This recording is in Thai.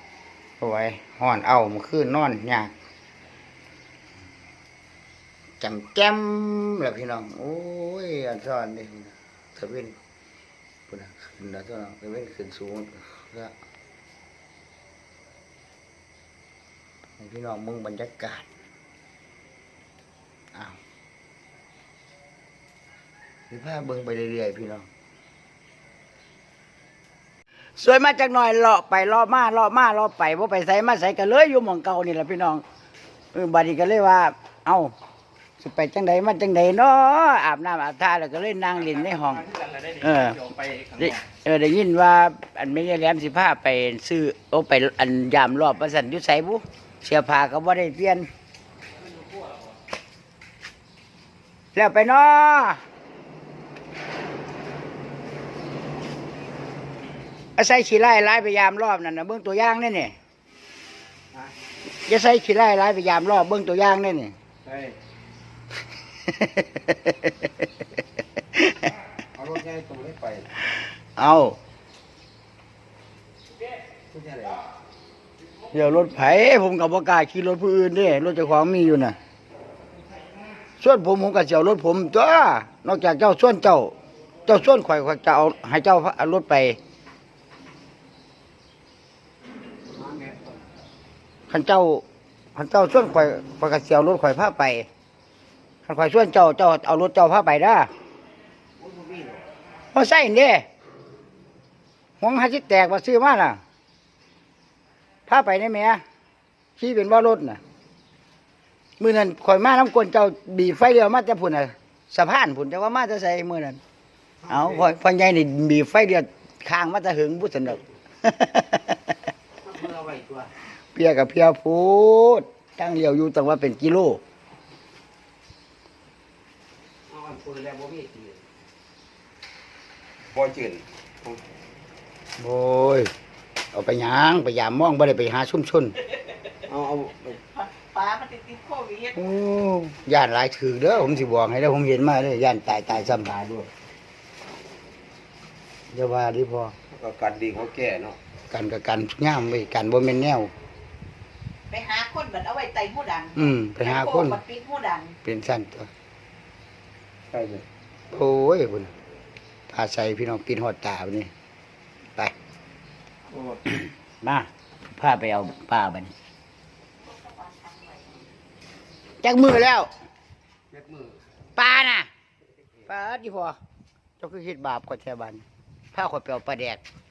เอาไว้ห่อนเอามาคืนนอนยากจำแก้มแล้วพี่น้องโอ้ยอันซ้อนนี่ตะเวนปุ่นนะขึ้นแล้วตัวน้องตะเวนขึ้นสูงแล้วพี่น้องมึงบรรยากาศอ้าว พี่พาเบิ่งไปเรื่อยๆพี่น้องสวยมาจากหน่อยเลาะไปเลาะมาเลาะมาเลาะไปว่าไปใส่มาใส่กันเลยอยู่หมองเก่านี่แหละพี่น้องเออบัดนี้ก็เลยว่า เอ้าสิไปจังใดมาจังใดเนาะอาบน้ำอาบท่าแล้วก็เลยนั่งเล่นในห้อง เออ ได้เออได้ยินว่า อันไม่ใช่แหลมสิพาไปซื้อโอาไปอันยามรอบประสันอยุไสบุเสียผ้าก็บ่ได้เปลี่ยนแล้วไปเนาะ อาศัยขี้ไล่ไล่ไปยามรอบนั่นนะเบื้องตัวอย่างนี่นี่อย่าใส่ขี้ไล่ไล่ไปยามรอบเบื้องตัวอย่างนี่นี่ใช่เอารถง่ายตัวได้ไป เอาผู้ชายไหนเดี๋ยวรถไผผมกับประกล้าศขี่รถผู้อื่นเด้รถเจ้าของมีอยู่น่ะส่วนผมผมก็สิเจ้ารถผมตัวนอกจากเจ้าส่วนเจ้า เจ้าส่วนข่อยข่อยจะเอาให้เจ้าเอารถไป มาแม่ก่อน คันเจ้าคันเจ้าส่วนข่อยข่อยก็สิเอารถข่อยพาไปคันข่อยส่วนเจ้าเจ้าเอารถเจ้าพาไปเด้อโอ้ยบ่มีรอกเพราะใส่เด้หวงหาสิแตกว่าซื้อมาน่ะพาไปได้ไหมขี่เป็นว่ารถน่ะมือนั้นข่อยมาน้ำกลนเจ้าบีบไฟเดียวมาแต่พุ่นน่ะสะพานพุ่นแต่ว่ามาจะใส่มือนั้นเอาพอพอใหญ่นี่บีบไฟเดียวข้างมาจะหึงผู้สนุก พียกับเพียพูดตั้งเลียวอยู่ตั้งว่าเป็นกิโลเอาอันปืนแล้วบ่มีตีบ่จืดโอ้ยเอาไปหยางไปยามมองบ่ได้ไปหาชุ่มชนเอาเอาป้ามันติดติดโควิดโอ้ย่านหลายถือเด้อผมสิบอกให้เด้อผมเห็นมาเด้อย่านตายตายซ้ำตายด้วยอย่าว่าดิพอก็กันดีกว่าแก่เนาะกันกับกันย่ามไว้กันบ่แม่นแนวไปหาคน บัดเอาไว้ไตหูดังอืมไปหาคนบัดปิดหูดังเป็นสั้นตัวใช่เลยโอ้ยพุ่นตาใส่พี่น้องปินหอดตาบัดนี้ไปโอ้มาพาไปเอาป้าบัดนี้จักมือแล้วเจ็ดมือปลาน่ะปลาที่พอเจ้าคือคิดบาปกว่าแทบันผ้าขอยเปลียวปลาแดก